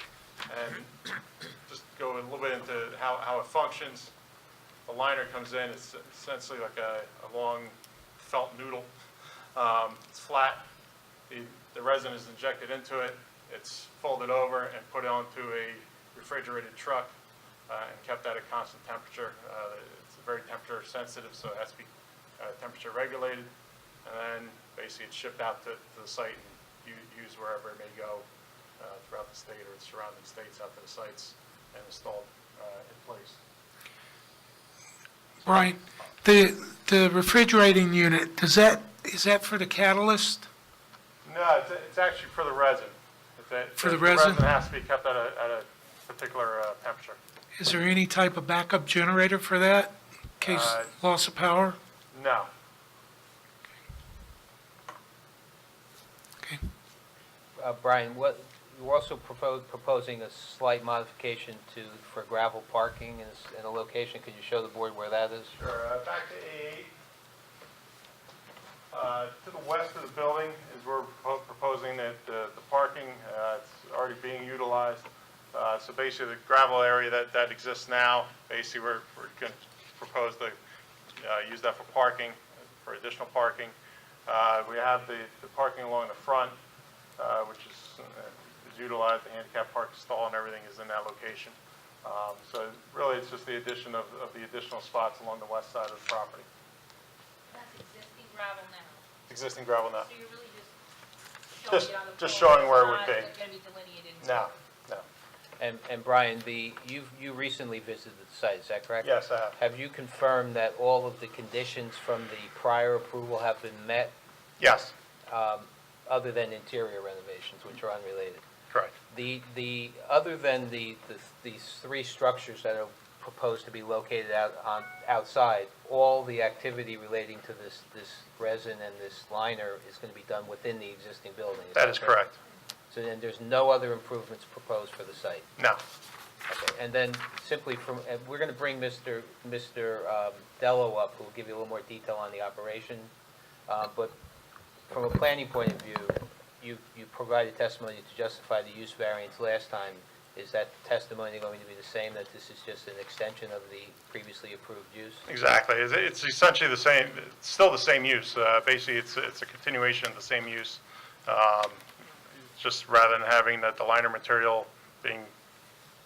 And just go a little bit into how, how it functions. A liner comes in, it's essentially like a, a long felt noodle. Um, It's flat, the, the resin is injected into it, it's folded over and put onto a refrigerated truck uh, and kept at a constant temperature. Uh, It's very temperature sensitive, so it has to be uh, temperature regulated. And then basically it's shipped out to, to the site and u- used wherever it may go uh, throughout the state or the surrounding states out to the sites and installed uh, in place. Right. The, the refrigerating unit, does that, is that for the catalyst? No, it's, it's actually for the resin. It's a- For the resin? The resin has to be kept at a, at a particular uh, temperature. Is there any type of backup generator for that, in case Uh, loss of power? No. Okay. Uh, Brian, what, you're also propo- proposing a slight modification to, for gravel parking in s- in a location. Could you show the board where that is? Sure, uh, back to A8. Uh, To the west of the building is where we're propo- proposing that uh, the parking, uh, it's already being utilized. Uh, So basically, the gravel area that, that exists now, basically, we're, we're going to propose to uh, use that for parking, for additional parking. Uh, We have the, the parking along the front, uh, which is uh, is utilized, the handicap park stall and everything is in that location. Um, So really, it's just the addition of, of the additional spots along the west side of the property. That's existing gravel now, Existing gravel now? so you're really just Just- showing just showing it on the floor. where it would be. It's not gonna be delineated. No, no. And, and Brian, the, you, you recently visited the site, is that correct? Yes, I have. Have you confirmed that all of the conditions from the prior approval have been met, Yes, um, other than interior renovations, which are unrelated? correct. The, the, other than the, the- these three structures that are proposed to be located out, on, outside, all the activity relating to this, this resin and this liner is going to be done within the existing building? That is correct. So then there's no other improvements proposed for the site? No, Okay, and then simply from, and we're going to bring Mr. Mr. um, Dello up, who will give you a little more detail on the operation. Uh, But from a planning point of view, you, you provided testimony to justify the use variance last time. Is that testimony going to be the same, that this is just an extension of the previously approved use? exactly. It's- It's essentially the same, it's still the same use. Uh, Basically, it's, it's a continuation of the same use. Um, Just rather than having that the liner material being